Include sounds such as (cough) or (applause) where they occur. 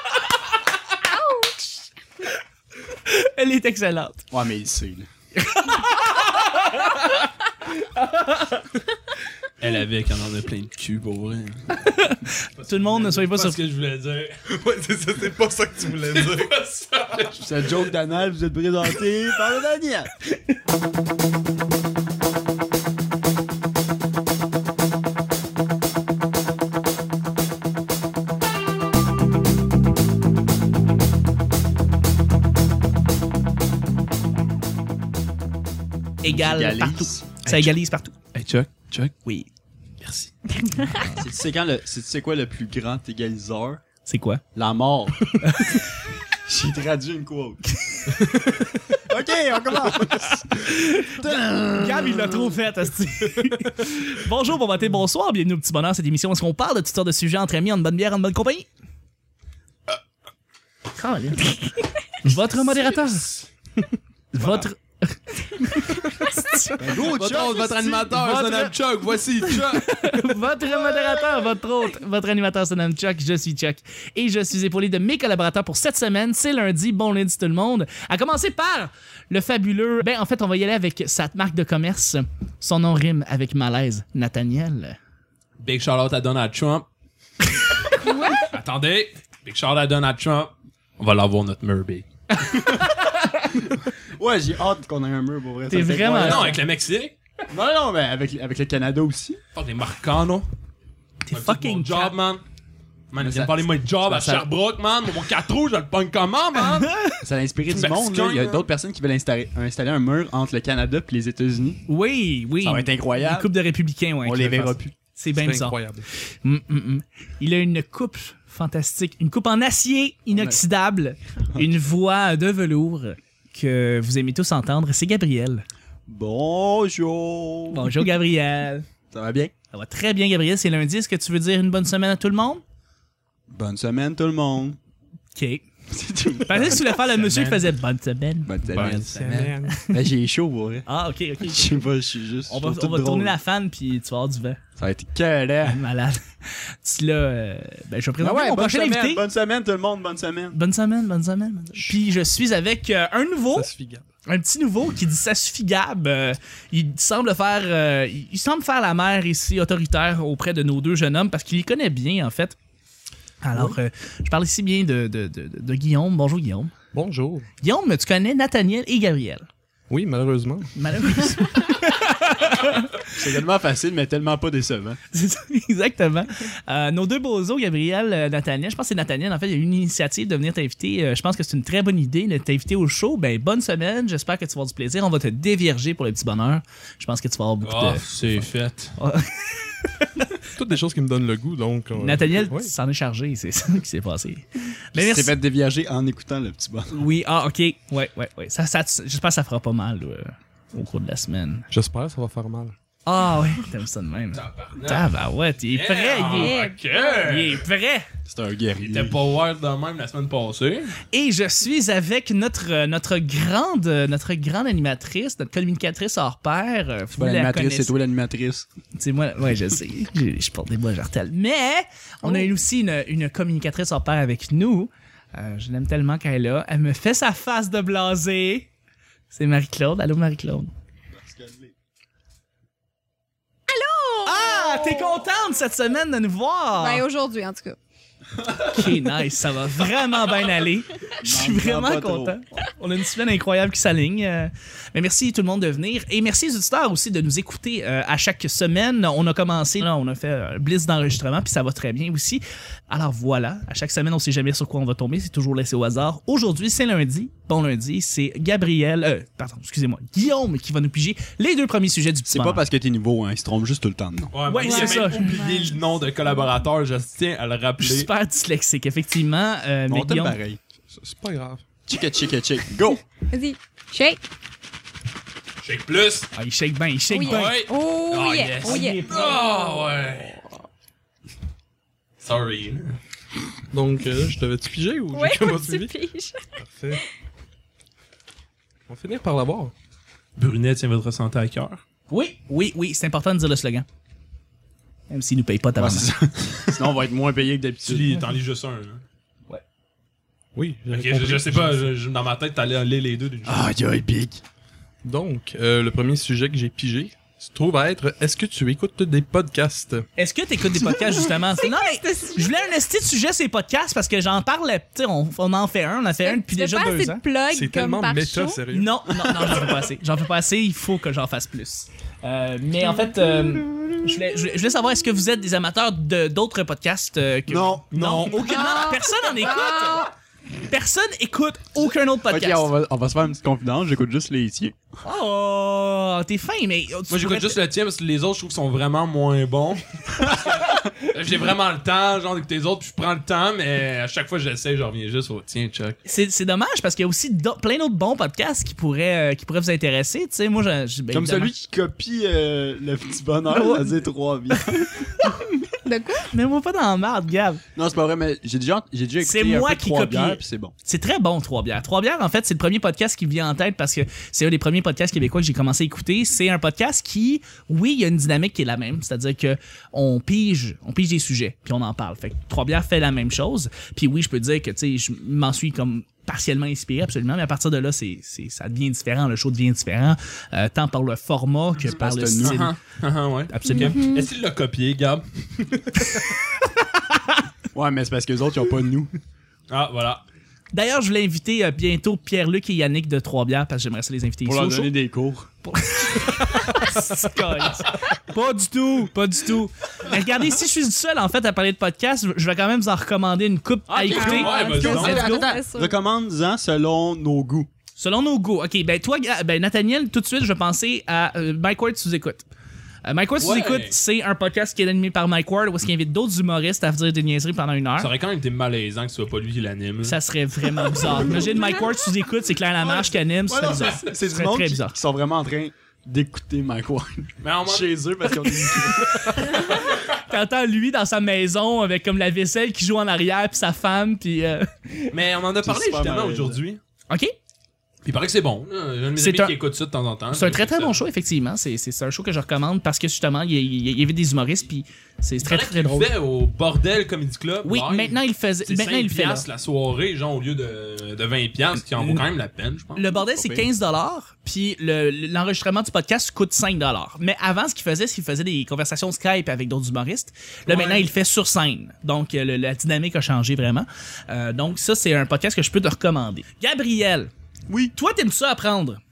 Elle est excellente. Ouais, mais il sait, là. Elle avec, elle en a plein de cul pour vrai. Tout le monde, ne soyez pas C'est sur. ce que je voulais dire. ouais, c'est ça, c'est pas ça que tu voulais dire. C'est joke d'anal, vous êtes présenté par le Daniel. Égal partout. Ça égalise partout. Hey Chuck, Chuck, Oui. merci. C'est- Tu sais quand le- c'est- tu sais quoi le plus grand égaliseur? C'est quoi? La mort. J'ai traduit une (laughs) quote. ok, on commence. Gab, il l'a trop fait, asti. (laughs) Bonjour, bon matin, bonsoir, bienvenue au Petit Bonheur, cette émission où est-ce qu'on parle de toutes sortes de sujets entre amis, en bonne bière, en bonne compagnie. Ah. (laughs) Votre modérateur. Votre... (laughs) Votre, votre animateur, Votre- je m'appelle Chuck, voici Chuck. Votre modérateur, votre hôte, votre animateur se nomme Chuck, je suis Chuck. Et je suis épaulé de mes collaborateurs pour cette semaine. C'est lundi, bon lundi tout le monde. À commencer par le fabuleux... Ben, en fait, on va y aller avec sa marque de commerce. Son nom rime avec malaise, Nathaniel. Big shout out à Donald Trump. Attendez. Big shout out à Donald Trump. On va l'avoir notre mur big. Ouais, j'ai hâte qu'on ait un mur pour vrai. T'es ça fait vraiment- quoi, là? Non, avec le Mexique. Non, non, mais avec, avec le Canada aussi. Fuck les Marcanos. T'es fucking job, cap. man. Man, ils ça- viennent parler de mon job ça- à ça- Sherbrooke, man. Mon 4 roues, je le pogne comment, man? Ça a inspiré du (laughs) Ben, monde. c'est là. Il y a con, d'autres personnes qui veulent installer, installer un mur entre le Canada et les États-Unis. Oui, oui. Ça va être Une incroyable. coupe de républicains, ouais. On qui les le verra fasse. plus. C'est bien C'est bizarre. incroyable. Mm, mm, mm. Il a une coupe fantastique, une coupe en acier inoxydable, une voix de velours que vous aimez tous entendre. C'est (laughs) Gabriel. Bonjour. Bonjour Gabriel. Ça va bien? Ça va très bien Gabriel, c'est lundi. Est-ce que tu veux dire une bonne semaine à tout le monde? Bonne semaine, tout le monde. Ok. C'est tout. Pensez que tu voulais faire le monsieur qui faisait bonne semaine. Bonne semaine. Merde. Ben, j'ai chaud pour (laughs) vrai. Ah ok ok. Je sais pas, je suis juste. On je va, trouve tout on va drôle. tourner la fan puis tu vas avoir du vent. Ça va être écœurant. Malade. D'ici là, euh, ben, je vais présenter mon prochain semaine, invité. Ah bonne semaine, tout le monde, bonne semaine. Bonne semaine, bonne semaine. bonne semaine. Puis je suis avec euh, un nouveau, Ça suffit, Gab. un petit nouveau qui dit ça suffit Gab. Euh, il semble faire, euh, il il semble faire la mère ici autoritaire auprès de nos deux jeunes hommes parce qu'il les connaît bien en fait. Alors, euh, je parle ici bien de, de, de, de Guillaume. Bonjour Guillaume. Bonjour. Guillaume, tu connais Nathaniel et Gabriel. Oui, malheureusement. Malheureusement, (laughs) C'est tellement facile, mais tellement pas décevant. c'est ça, exactement. Euh, nos deux bozos, Gabriel, euh, Nathaniel, je pense que c'est Nathaniel, en fait, il y a eu une initiative de venir t'inviter. Euh, je pense que c'est une très bonne idée de t'inviter au show. Ben, bonne semaine, j'espère que tu vas avoir du plaisir. On va te dévierger pour le petit bonheur. Je pense que tu vas avoir beaucoup Oh, de... c'est fait. Toutes des choses qui me donnent le goût, donc. euh, Nathaniel ouais. s'en est chargé, (laughs) c'est ça qui s'est passé. Mais Tu merci. t'es fait déviager en écoutant le petit bon. Oui, ah, ok. Ouais, ouais, ouais. Ça, ça, J'espère que ça fera pas mal euh, au cours de la semaine. J'espère que ça va faire mal. Ah, ouais, t'aimes ça de même. Tabarouette, il est prêt, il est- Yeah, Ok. il est prêt. C'est un guerrier. T'es pas ouvert de même la semaine passée. Et je suis avec notre, euh, notre, grande, euh, notre grande animatrice, notre communicatrice hors pair. euh, Vous Pas la l'animatrice, connaissez. c'est toi l'animatrice. C'est moi, ouais, je sais. (laughs) J'ai- Je porte des bois jartelles. Mais on a aussi une, une communicatrice hors pair avec nous. Euh, je l'aime tellement quand elle est là. Elle me fait sa face de blasée. C'est Marie-Claude. Allô, Marie-Claude. Ah, t'es contente cette semaine de nous voir? Ben, aujourd'hui, en tout cas. Ok, nice, ça va vraiment bien aller. Je suis M'en prends vraiment pas trop. content. On a une semaine incroyable qui s'aligne. euh, Mais merci tout le monde de venir. Et merci aux auditeurs aussi de nous écouter euh, à chaque semaine. On a commencé, là, on a fait euh, blitz d'enregistrement, puis ça va très bien aussi. Alors voilà, à chaque semaine, on sait jamais sur quoi on va tomber. C'est toujours laissé au hasard. Aujourd'hui, c'est lundi. Bon lundi, c'est Gabriel, euh, pardon, excusez-moi, Guillaume qui va nous piger les deux premiers sujets du petit C'est pas bonheur. parce que t'es nouveau, hein. Il se trompe juste tout le temps, non? Ouais, mais c'est j'ai même ça. oublié le nom de collaborateur, je tiens à le Je rappeler. suis super dyslexique, effectivement. euh, mais On t'aime Guillaume, pareil. C'est c'est pas grave. Chica, chica, chica. Go! Vas-y, shake. Shake plus. ah, il shake bien, il shake Oh bien. yeah. Ouais. Oh, Ah, yeah. yes. Oh yeah. Oh, ouais. Sorry. Donc, euh, je devais-tu piger ou Ouais, j'ai ouais, pas tu suivi? piges. Parfait. On va finir par l'avoir. Brunet tient votre santé à cœur. Oui, oui, oui, c'est important de dire le slogan. Même s'ils nous payent pas, t'as Ouais, Ah, c'est (laughs) ça. Sinon, on va être moins payé que Tu d'habitude. lis, t'en lis juste un. hein. Oui, j'avais Ok, je, compris. je sais pas, je- je- dans ma tête, t'allais en lire les deux d'une Ah, y'a épique. Donc, euh, le premier sujet que j'ai pigé se trouve à être Est-ce que tu écoutes des podcasts Est-ce que t'écoutes des podcasts, (laughs) justement? non, mais je voulais un esti de sujet ces podcasts parce que j'en parle, tu sais, on, on en fait un, on en fait un depuis Tu fais déjà pas deux assez ans. de plugs C'est comme tellement par méta, show. sérieux. Non, non, non, j'en fais pas assez. J'en fais pas assez, il faut que j'en fasse plus. Euh, mais en fait, euh, je, voulais, je voulais- je voulais savoir, est-ce que vous êtes des amateurs de- d'autres podcasts? euh, que- Non. Non, aucunement. Personne en écoute. Personne écoute aucun autre Ok, podcast. on va, on va se faire une petite confidence. J'écoute juste les tiens. Oh, t'es fin, mais... tu Moi, pourrais- j'écoute juste le tien parce que les autres, je trouve, sont vraiment moins (laughs) bons. J'ai vraiment le temps, genre, d'écouter les autres, puis je prends le temps, mais à chaque fois que j'essaie, je reviens juste au tien, Chuck. C'est c'est dommage parce qu'il y a aussi do- plein d'autres bons podcasts qui pourraient, euh, qui pourraient vous intéresser. Tu sais, moi, j'ai- j'ai- ben, Comme évidemment- celui qui copie euh, le petit bonheur, ça dit trois vies. De quoi? Mais moi, pas dans la merde, Gab. (laughs) Non, c'est pas vrai, mais j'ai déjà, j'ai déjà C'est écouté un moi peu qui trois copiais. bières, puis c'est bon. C'est très bon, Trois Bières. Trois Bières, en fait, c'est le premier podcast qui me vient en tête parce que c'est un des premiers podcasts québécois que j'ai commencé à écouter. C'est un podcast qui, oui, il y a une dynamique qui est la même. C'est-à-dire que on pige, on pige des sujets, puis on en parle. Fait que Trois Bières fait la même chose. Puis oui, je peux dire que, tu sais, je m'en suis comme partiellement inspiré absolument mais à partir de là c'est c'est- ça devient différent le show devient différent euh, tant par le format que par le parce que nous- style Ah, ah, ah, ouais. absolument Mhm. Ok. Est-ce qu'il l'a copié, Gab? Ouais, mais c'est parce que les autres, ils ont pas de nous. Ah, voilà. D'ailleurs, je voulais inviter euh, bientôt Pierre-Luc et Yannick de Trois-Bières parce que j'aimerais ça les inviter Pour ici. leur au show. donner des cours. Calice. (laughs) pas du tout, pas du tout. Mais regardez, si je suis du seul en fait à parler de podcast, je vais quand même vous en recommander une coupe Ah, à écouter. ouais, vas-y donc. Ah, c'est Let's go. vrai, ça. Recommande-en selon nos goûts. Selon nos goûts. OK, ben toi, Ga- ben Nathaniel, tout de suite, je vais penser à euh, Mike Ward sous écoute. Euh, Mike Ward sous Ouais. écoute, c'est un podcast qui est animé par Mike Ward où est-ce qu'il invite d'autres humoristes à dire des niaiseries pendant une heure. Ça aurait quand même été malaisant que ce soit pas lui qui l'anime. Ça serait vraiment bizarre. Imagine Mike Ward sous écoute, c'est Claire Lamarche qui anime, ça serait bizarre. C'est Ça du serait monde très qui, bizarre. qui sont vraiment en train d'écouter Mike Ward Mais en même chez eux parce qu'ils (laughs) ont des micros. T'entends lui dans sa maison avec comme la vaisselle qui joue en arrière puis sa femme puis euh, Mais on en a parlé super justement malaisant. aujourd'hui. ok Puis Il paraît que c'est bon. là. J'ai un de mes C'est amis un- qui écoute ça de temps en temps. Ah, c'est un très très Ça- bon show effectivement c'est c'est c'est un show que je recommande parce que justement il y a- il y a- il y avait des humoristes puis c'est Il très paraît très, qu'il drôle fait au bordel Comedy Club. oui Ouais, maintenant il faisait c'est maintenant 5 il le fait là. piastres la soirée, genre au lieu de, de 20 piastres, qui en vaut quand même la peine, je pense. le bordel Pas c'est pire. 15 dollars puis le- l'enregistrement du podcast coûte 5 dollars mais avant ce qu'il faisait c'est qu'il faisait des conversations Skype avec d'autres humoristes là Ouais. maintenant il le fait sur scène donc euh, le- la dynamique a changé vraiment Euh, donc ça c'est un podcast que je peux te recommander Gabriel Oui. toi t'aimes ça apprendre